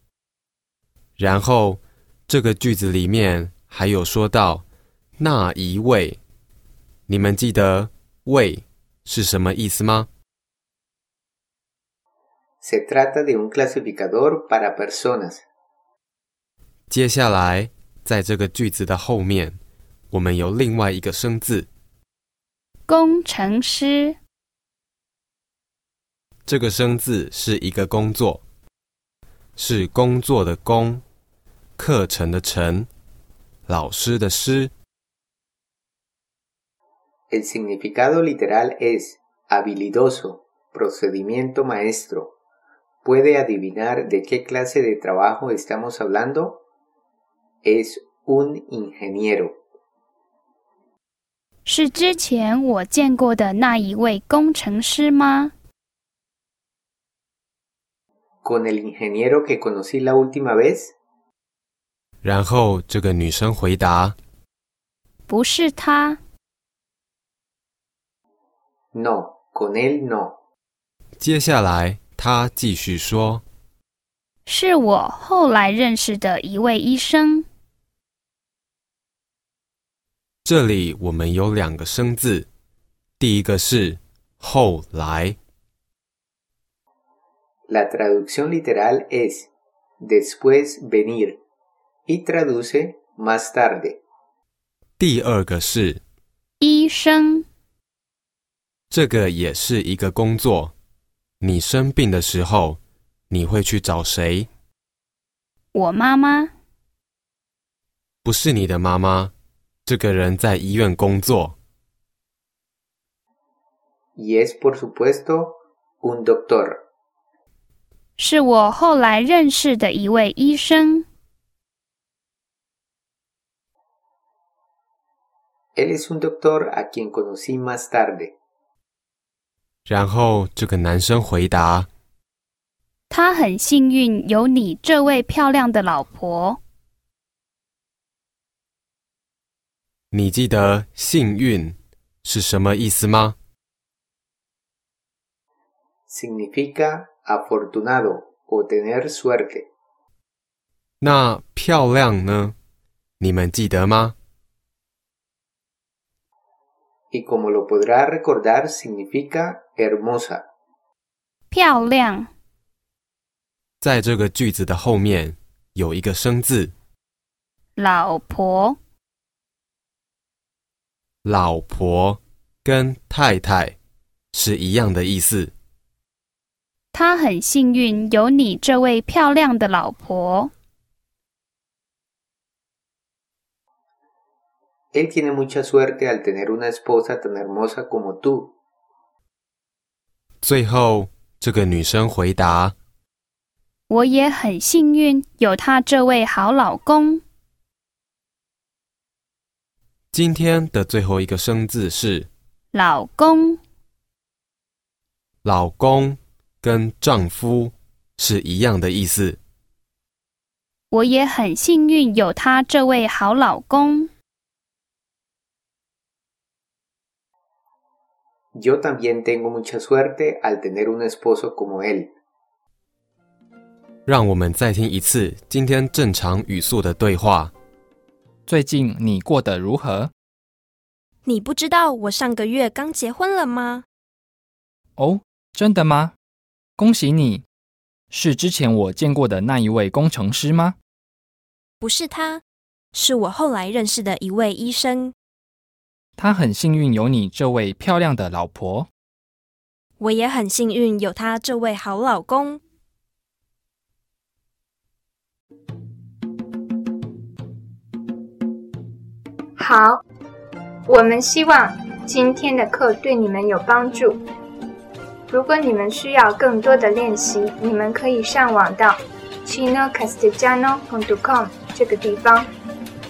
然后这个句子里面还有说到那一位，你们记得“位”是什么意思吗？ Se trata de un clasificador para personas. 接下来，在这个句子的后面，我们有另外一个生字，工程师这个生字是一个工作，是工作的工，课程的程，老师的师。 El significado literal es habilidoso, procedimiento maestro, puede adivinar de qué clase de trabajo estamos hablando? Es un ingeniero. 是之前我见过的那一位工程师吗？ ¿Con el ingeniero que conocí la última vez? 然后这个女生回答不是他， No, con él no. 接下来她继续说是我后来认识的一位医生。：“这里我们有两个生字，第一个是后来， La traducción literal es después venir y traduce más tarde. 第二个是医生这个也是一个工作。你生病的时候，你会去找谁？我妈妈不是你的妈妈。这个人在医院工作， Y es por supuesto un doctor. 是我后来认识的一位医生。 Él es un doctor a quien conocí más tarde. 然后这个男生回答他很幸运有你这位漂亮的老婆。：“你记得‘幸运’是什么意思吗 Significa afortunado o tener suerte.？” 那“漂亮”呢？你们记得吗？ Y como lo podrá recordar, significa hermosa. 漂亮在这个句子的后面有一个生字老婆“老婆”跟“太太”是一样的意思。他很幸运有你这位漂亮的老婆。 Él tiene mucha suerte al tener una esposa tan hermosa como tú. 最后，这个女生回答我也很幸运有他这位好老公。：“今天的最后一个生字是老公‘老公’跟‘丈夫’是一样的意思。我也很幸运有他这位好老公。 Yo también tengo mucha suerte al tener un esposo como él. ”让我们再听一次今天正常语速的对话。最近你过得如何？你不知道我上个月刚结婚了吗？哦，真的吗？恭喜你！是之前我见过的那一位工程师吗？不是他，是我后来认识的一位医生。他很幸运有你这位漂亮的老婆。我也很幸运有他这位好老公。好，我们希望今天的课对你们有帮助。如果你们需要更多的练习，你们可以上网到 chinocastellano.com 这个地方。